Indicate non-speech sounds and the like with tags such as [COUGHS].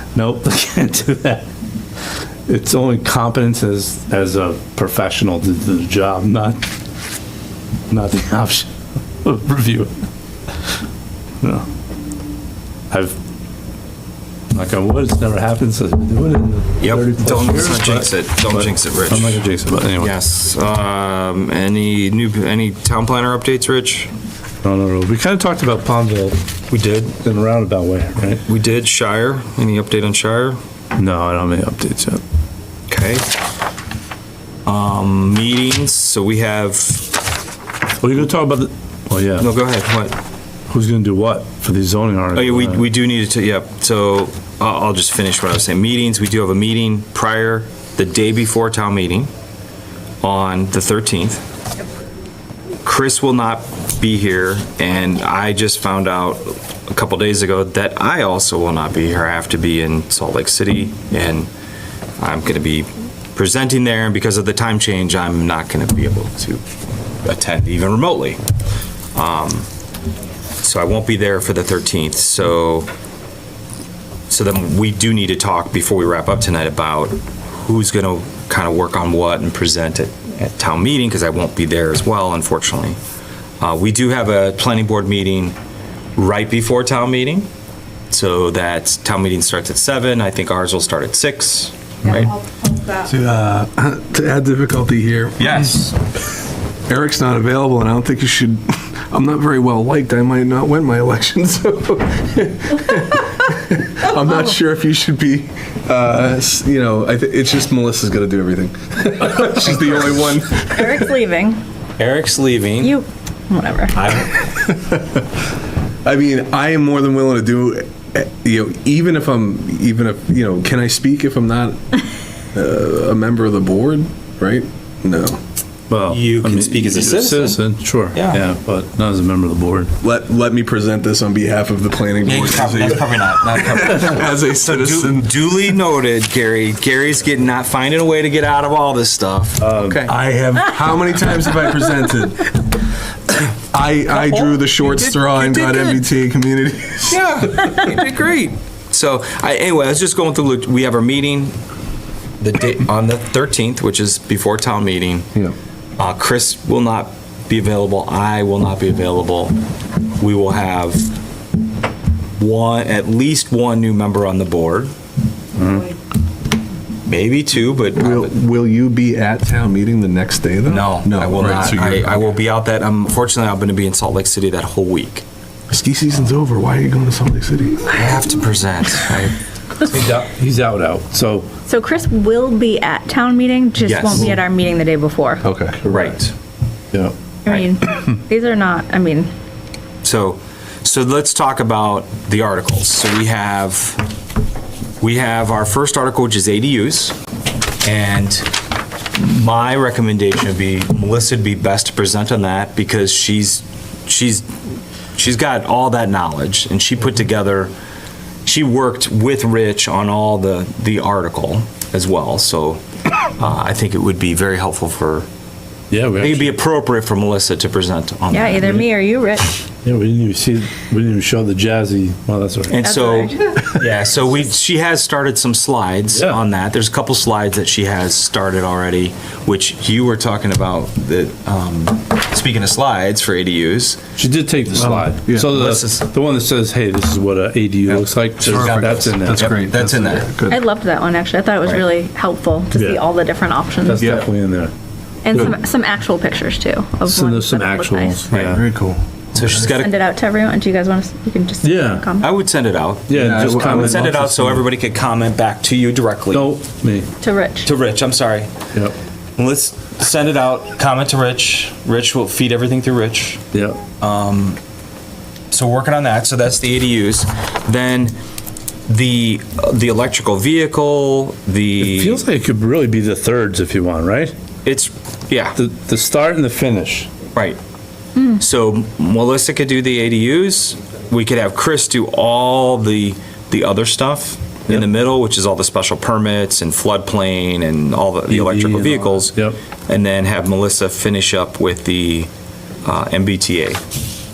Nope, I can't do that. It's only competence as, as a professional to do the job, not, not the [LAUGHS] option of review. No. I've, like I would, it's never happened, so I do it in the Yep, 30 plus don't years, let's not jinx but- it, don't jinx it, I'm not gonna Rich. jinx it, but anyway. Yes, um, any new, any town planner updates, Rich? No, no, no. We kind of talked about Palmville We did. in a roundabout way, right? We did, Shire, any update on Shire? No, I don't have any updates yet. Okay. Um, meetings, so we have, Well, you're gonna talk about the, well, no, yeah, go ahead, what? who's gonna do what for the zoning article? Uh, Oh, yeah, we, right? we do need to, yep, so I'll, I'll just finish what I was saying. Meetings, we do have a meeting prior, the day before town meeting on the 13th. Chris will not be here, and I just found out a couple days ago that I also will not be here. I have to be in Salt Lake City, and I'm gonna be presenting there, and because of the time change, I'm not gonna be able to attend even remotely. So I won't be there for the 13th, so, so then we do need to talk before we wrap up tonight about who's gonna kind of work on what and present it at town meeting, because I won't be there as well, unfortunately. Uh, we do have a planning board meeting right before town meeting, so that town meeting starts at seven, I think ours will start at six, right? Uh, [COUGHS] To add difficulty here, Yes. Eric's not available, and I don't think you should, [LAUGHS] I'm not very well liked, I might not win my election, [LAUGHS] so. I'm not sure if you should be, uh, s- you know, I thi- it's just Melissa's gonna do everything. [LAUGHS] She's the only one. Eric's leaving. Eric's leaving. You, whatever. I mean, I am more than willing to do, eh, you know, even if I'm, even if, you know, can I speak if I'm not uh, a member of the board, right? No. Well, You can I mean, speak as a you're citizen. Sure. Yeah. but not as a member of the board. Let, let me present this on behalf of the planning Yeah, board. you probably- That's probably not, not [LAUGHS] as a Du- citizen. Duly noted, Gary. Gary's getting, not finding a way to get out of all this stuff. Okay. I have. How many times have I presented? I I drew the short You did- straw you and did got good. MBTA community. Yeah, you did great. So, I, anyway, I was just going through, we have our meeting the day, on the 13th, which is before town meeting. Yeah. Uh, Chris will not be available, I will not be available. We will have one, at least one new member on the board. Maybe two, but Will Will you be at town meeting the next day though? No, no, I will right, not. so I, you're- I will be out that. Unfortunately, I'm going to be in Salt Lake City that whole week. Ski season's over. Why are you going to Salt Lake City? I have to present. I, He's out, he's out, out. So, So Chris will be at town meeting, just Yes. won't be at our meeting the day before. Okay. right. yeah. I [LAUGHS] mean, these are not, I mean, So, so let's talk about the articles. So we have, we have our first article, which is ADUs. And my recommendation would be Melissa would be best to present on that because she's, she's, she's got all that knowledge and she put together, she worked with Rich on all the, the article as well. So uh, I think it would be very helpful for, Yeah, we I think it'd actually, be appropriate for Melissa to present on yeah, that. either me or you, Rich. yeah, we didn't even see, we didn't even show the jazzy, well, that's all right. And That's so, [LAUGHS] what yeah, so we, she has started some slides Yeah. on that. There's a couple slides that she has started already, which you were talking about, that, um, speaking of slides for ADUs. She did take the slide. yeah. So Let's just- the, the one that says, hey, this is what a ADU looks like, Perfect. that's in there. That's Yep, great. that's in there. Good. I loved that one, actually. I thought it was Right. really helpful to see Yeah. all the different That's options. Yeah. definitely in there. And some, some actual pictures too. of So there's ones some that look nice. actuals, yeah. Very cool. So she's got Send a, it out to everyone. Do you guys want to, you can just. Yeah. comment I would send it out. Yeah, I just would- I would comment. Send it out so everybody could comment back to you directly, No, me, To Rich. to Rich, I'm sorry. yep, Let's send it out, comment to Rich. Rich will feed everything through Rich. yep. so working on that, so that's the ADUs. Then the, the electrical vehicle, the. It feels like it could really be the thirds if you want, right? It's, yeah. The, the start and the finish. Right. So Melissa could do the ADUs. We could have Chris do all the, the other stuff in the middle, which is all the special permits and floodplain and all the- the EV E electrical and all vehicles. that. Yep. And then have Melissa finish up with the uh, MBTA.